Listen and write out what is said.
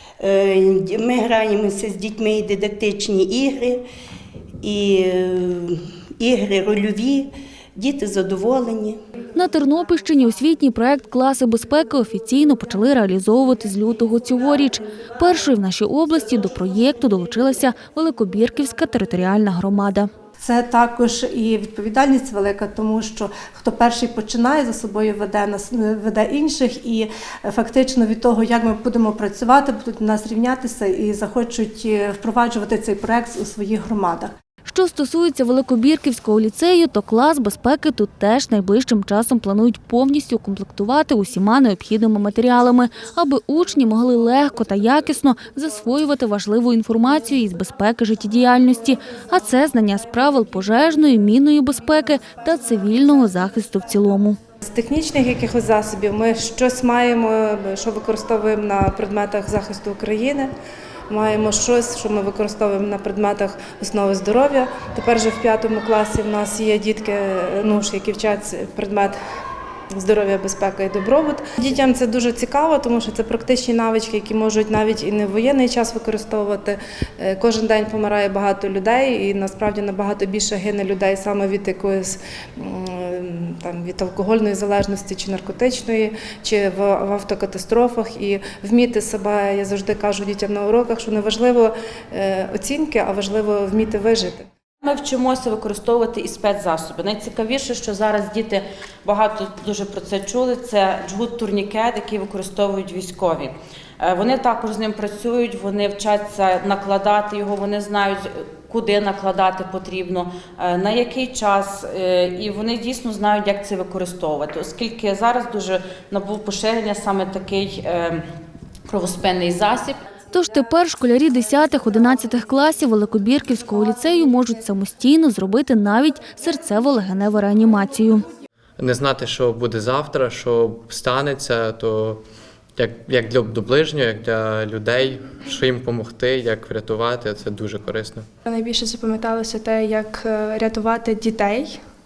Е, Ми граємося з дітьми і дидактичні ігри, і е, ігри рольові. Діти задоволені. На Тернопільщині освітній проект Класи безпеки офіційно почали реалізовувати з лютого цьогоріч. Першою в нашій області до проєкту долучилася Великобірківська територіальна громада. Це також і відповідальність велика, тому що хто перший починає за собою веде нас веде інших, і фактично від того, як ми будемо працювати, будуть нас рівнятися і захочуть е, впроваджувати цей проект у своїх громадах. Що стосується Великобірківського ліцею, то клас безпеки тут теж найближчим часом планують повністю укомплектувати усіма необхідними матеріалами, аби учні могли легко та якісно засвоювати важливу інформацію із безпеки життєдіяльності, а це знання з правил пожежної, мінної безпеки та цивільного захисту в цілому. З технічних якихось засобів ми щось маємо, що використовуємо на предметах захисту України. Маємо щось, що ми використовуємо на предметах основи здоров'я. Тепер же в п'ятому класі в нас є дітки, ну ж, які вчать предмет здоров'я, безпека і добробут. Дітям це дуже цікаво, тому що це практичні навички, які можуть навіть і не в воєнний час використовувати. Е, Кожен день помирає багато людей, і насправді набагато більше гине людей саме від якоїсь там від алкогольної залежності чи наркотичної, чи в, автокатастрофах. І вміти себе, я завжди кажу дітям на уроках, що не важливо е, оцінки, а важливо вміти вижити. Ми вчимося використовувати і спецзасоби. Найцікавіше, що зараз діти багато дуже про це чули. Це джгут турнікет, який використовують військові. Е, Вони також з ним працюють, вони вчаться накладати його, вони знають, куди накладати потрібно, е, на який час, е, і вони дійсно знають, як це використовувати, оскільки зараз дуже набув поширення саме такий е, кровоспинний засіб. Тож тепер школярі 10-11 класів Великобірківського ліцею можуть самостійно зробити навіть серцево-легеневу реанімацію. не знати, що буде завтра, що станеться, то як, як для ближнього, як для людей, що їм допомогти, як врятувати, це дуже корисно. Найбільше запам'яталося те, як е, рятувати дітей.